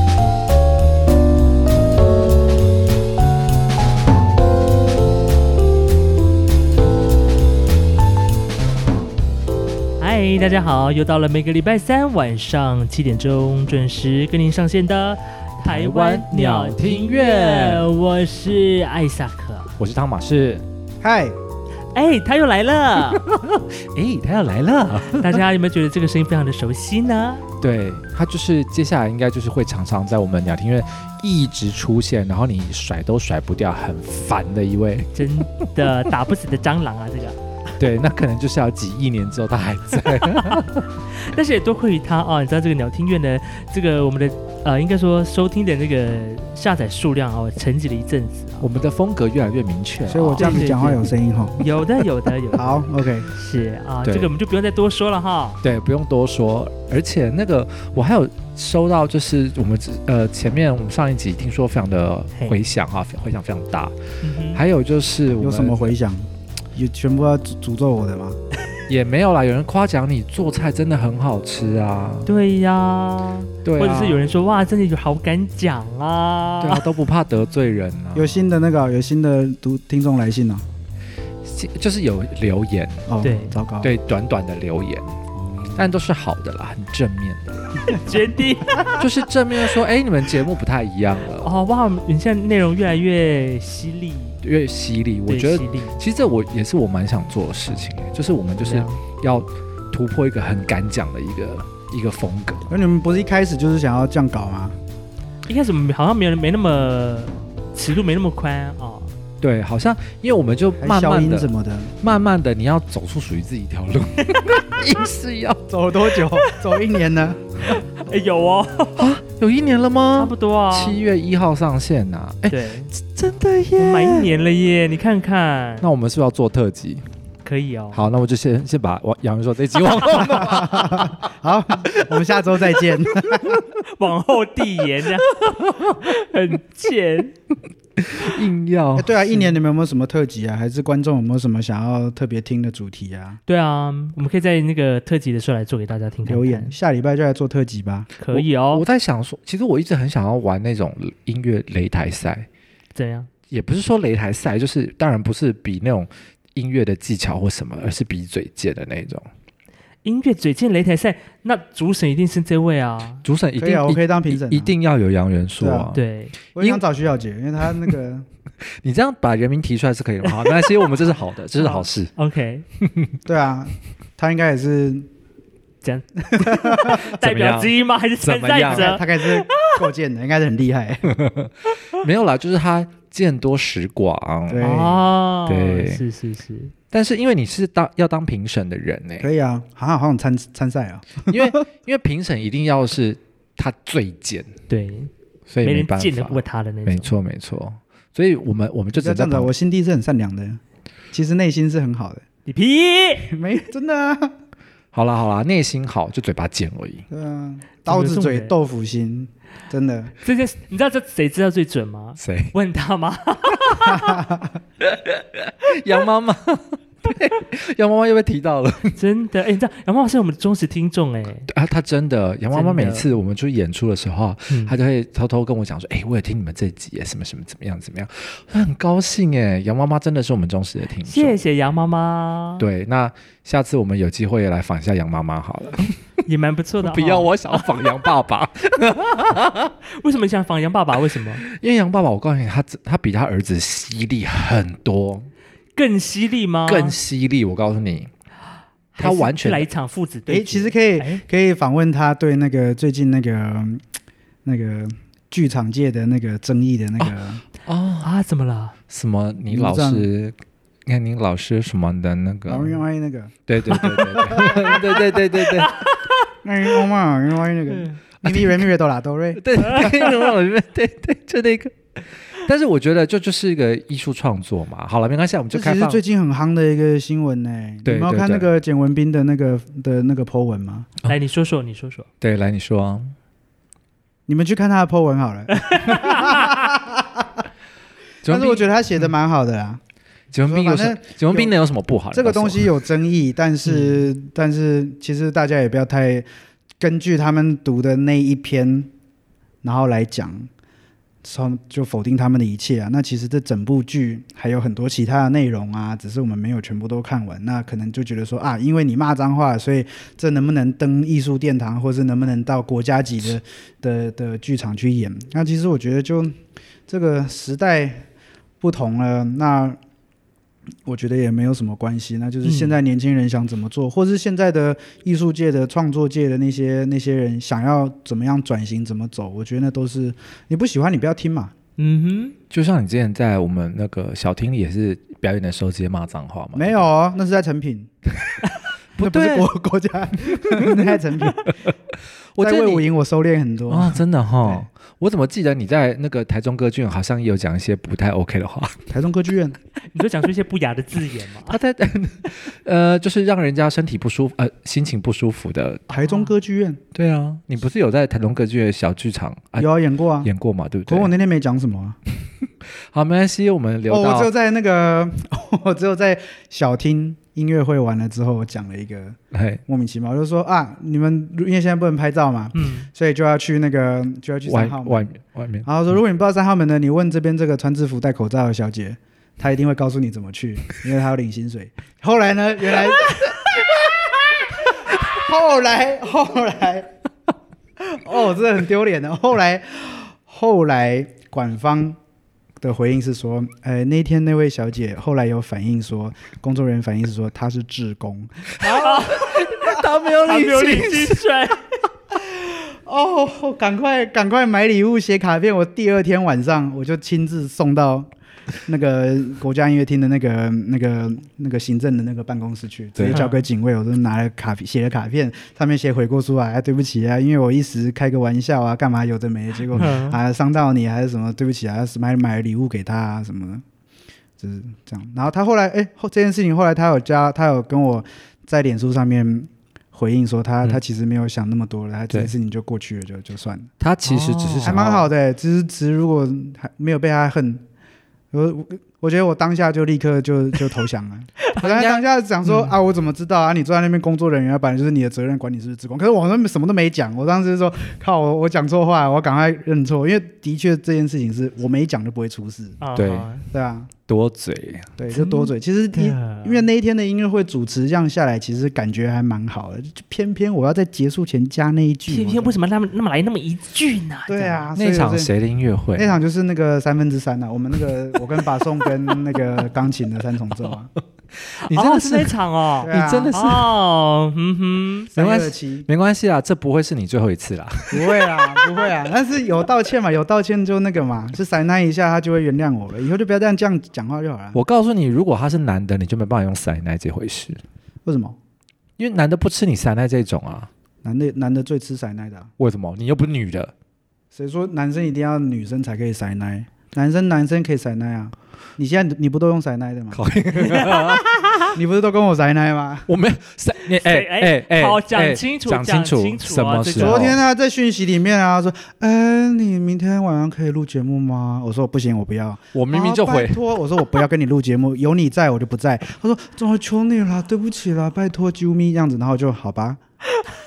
嗨，大家好，又到了每个礼拜三晚上七点钟准时跟您上线的台湾鸟听院，我是艾萨克。我是汤马士。嗨，哎，他又来了！ 哎，他要来了。大家有没有觉得这个声音非常的熟悉呢？对他就是接下来应该就是会常常在我们鸟听院一直出现，然后你甩都甩不掉，很烦的一 位。真的打不死的蟑螂啊，这个！对，那可能就是要几亿年之后他还 在。但是也多亏于他啊、你知道这个鸟听院的这个我们的呃，应该说收听的那个下载数量哦，沉寂了一阵子啊、我们的风格越来越明确了。哦所以我这样子讲话有声音哈。有的，有的，有 的。好，OK，是啊，对这个我们就不用再多说了哈。对，不用多说。而且那个我还有收到，就是我们之呃前面我们上一集听说非常的嘿回响啊，回响非常大。嗯哼还有就是我有什么们回响？有全部要诅诅咒我的吗？也没有啦，有人夸奖你做菜真的很好吃啊，对呀、对啊，或者是有人说哇，真的有好敢讲啊。对啊都不怕得罪人啊，有新的那个，有新的读听众来信了。就是有留言。哦，对糟糕。，对短短的留言，但都是好的啦，很正面的 啦，决定就是正面的说，哎、你们节目不太一样了，哦，哇，你现在内容越来越犀利，越犀利。我对觉得犀利其实这我也是我蛮想做的事情，欸就是我们就这是样要突破一个很敢讲的一个一个风格。而你们不是一开始就是想要这样搞吗？一开始好像没有没那么尺度没那么宽哦，对，好像因为我们就还慢消慢音什的、么的，慢慢的，你要走出属于自己一条 路，硬是要走多久？ 走一 年呢？哎有哦，有一年了差吗？不多啊，七月一号上线呐、哎、对，真的我耶！满一年了耶，你看看，那我们是不是要做特辑？可以哦，好，那我就先先把王杨云说这集往 后好，我们下周再见。往后递延 这样，很贱，硬要 哎。对啊，一年你们有没有什么特辑啊？还是观众有没有什么想要特别听的主题啊？对啊，我们可以在那个特辑的时候来做给大家听看看留言，下礼拜就来做特辑吧。可以哦我，在想说，其实我一直很想要玩那种音乐擂台赛，怎样？也不是说擂台赛，就是当然不是比那种音乐的技巧或什么，而是比嘴贱的那种。音乐嘴贱擂台赛，那主审一定是这位啊，主审一可以定、啊，我可以当评审啊。一一定要有杨元硕啊！对，我也想找徐小姐，因为她 那个你这样把人名提出来是可以 的。好，那其实我们这是好的，这是好事。 OK，对啊，她应该也是代表之一吗？还是参赛怎么他者？大概是构建的，应该是很厉害。没有啦，就是他见多识广。对哦，对是是是，但是因为你是当要当评审的人呢、可以啊，好像好想参参赛啊。因为因为评审一定要是他最贱，对，所以没人办见得过法。他的那没种。错没错，所以我们我们就就只这能在样子啊，旁我心地是很善良的，其实内心是很好的。你屁！没真的啊，好啦好啦，内心好就嘴巴贱而已。对啊， 刀子嘴豆腐心，真的。这件事你知道这谁知道最准吗？ 谁？问他妈， 杨妈妈。 对，杨妈妈又被提到了 真的哎、你知道杨妈妈是我们的忠实听众哎、啊！她真的，杨妈妈真的每次我们出去演出的时候，啊嗯她就会偷偷跟我讲说：“哎、我有听你们这集耶，什么什么怎么样怎么样。”她很高兴哎，杨妈妈真的是我们忠实的听众。谢谢杨妈妈，，对，那下次我们有机会也来访一下杨妈妈好了。也蛮不错的、哦。不要，，我想要访杨爸爸， 为什么想仿杨爸爸？为什么因为杨爸爸，我告诉你，他他比他儿子犀利很多，更犀利吗？更犀利。我告诉你，还他是完全来一场父子对诶，决。其实可以哎可以访问他对那个最近那个嗯那个剧场界的那个争议的那个，哦，啊，怎么了？什么倪老师，看倪老师什么的那个然，后因哦为那个，对对对对对对对对对对那因嘛，因为 那个，啊咪咪瑞咪瑞哆啦哆瑞，对，倪老师对对就那个。但是我觉得这就是一个艺术创作嘛。好了，没关系，我们这就其开实放。最近很夯的一个新闻呢。对你们有对看那对个简文斌的那个的那个 po 文吗？来，你说说，你说说。对，来你说，你们去看他的 po 文好了。但是我觉得他写的蛮好的啦，解封冰有什反么？解封冰能有什么不好？这个东西有争议，但是、但是其实大家也不要太根据他们读的那一篇，然后来讲，从就否定他们的一切啊。那其实这整部剧还有很多其他的内容啊，只是我们没有全部都看完。那可能就觉得说啊，因为你骂脏话，所以这能不能登艺术殿堂，或是能不能到国家级的的的剧场去演？那其实我觉得就这个时代不同了，那我觉得也没有什么关系。那就是嗯现在年轻人想怎么做，或是现在的艺术界的创作界的那些那些人想要怎么样转型、怎么走，我觉得那都是你不喜欢你不要听嘛。嗯就像你之前在我们那个小厅里也是表演的时候直接骂脏话嘛？没有哦，那是在 成品，不那不是对国国家， 那在成品。我在记得魏你武营我收敛很多，啊、真的哈！我怎么记得你在那个台中歌剧院好像也有讲一些不太 OK 的 话？。台中歌剧院哼，你就讲出一些不雅的字眼嘛 啊，对对，呃，就是让人家身体不舒服，呃，心情不舒服的。台中歌剧院对啊，你不是有在台中歌剧院小剧场啊、有啊演过啊，演过嘛？对不可我对？那天没讲什么啊。好，没关系，我们留哦，我到、只有在那个， 我只有在小厅音乐会完了之后，我讲了一个嘿莫名其妙，我就说啊，你们因为现在不能拍照嘛，嗯，所以就要去那个就要去外三号门。外面外面。然后说，如果你不知道三号门呢，你问这边这个穿制服戴口罩的小姐，她一定会告诉你怎么去， 因为她要领薪水。后来呢，原来， 后来后来， 哦，真的很丢脸的。后来后来，管方的回应是说，呃，那天那位小姐后来有反映说，工作人员反映是说她是志工。他没有他没有领薪水，哦，赶快赶快买礼物写卡片！我第二天晚上我就亲自送到那个国家音乐厅的那个 那个那个行政的那个办公室去，直对接交给警卫。我就拿了卡片写了卡片，上面写悔过书啊，啊对不起啊，因为我一时开个玩笑啊，干嘛有的没的，结果嗯啊伤到你还是什么，对不起啊，买买了礼物给他啊什么的，就是这样。然后他后来哎后这件事情后来他有加他有跟我在脸书上面。回应说他、嗯他其实没有想那么多了，他这对件事情就过去了，就就算了。他其实只是哦想还要蛮好的、其实其实如果还没有被他恨，我我我觉得我当下就立刻就就投 降了。我当当下想嗯说、啊，我怎么知道啊？你坐在那边工作人员，本来就是你的责任，管你是不是职工。可是我那边什么都没讲，我当时就说靠，我我讲错话，我要赶快认错，因为的确这件事情是我没讲就不会出事，啊 对好对啊，多嘴，对，就多嘴。其实你啊因为那一天的音乐会主持这样下来，其实感觉还蛮好的，就偏偏我要在结束前加那一句，偏偏我为什么他们那么来那么一句呢？对啊，所以那我场是谁的音乐会？那场就是那个三分之三啊，我们那个我跟把宋跟那个钢琴的三重奏啊，这你样，真哦的是是，那场哦，对啊你真 的是，哦，嗯三没关系二七没关系啦，这不会是你最后一次啦。不会啊，不会啊， 但是有道歉嘛，有道歉就那个嘛，就塞那一下，他就会原谅我了，以后就不要这样这样讲话就好了。我告诉你，如果他是男的，你就没办法用塞奶这回事，为什么因为男的不吃你塞奶这种啊。男的男的最吃塞奶的啊、为什么？你又不是女的，谁说男生一定要女生才可以塞奶？男生男生可以塞奶啊？你现在你不都用塞奶的吗？ 你不是都跟我塞奶吗？我没有塞你哎哎哎哎，好哎讲清楚讲讲楚清楚啊什么这时对啊候？昨天呢、在讯息里面啊，说，嗯、你明天晚上可以录节目吗？我说不行，我不要。我明明就啊回拜，托，我说我不要跟你录节目，有你在我就不在。他说：“怎么求你了，对不起啦，拜托啾咪这样子。”然后我就好吧，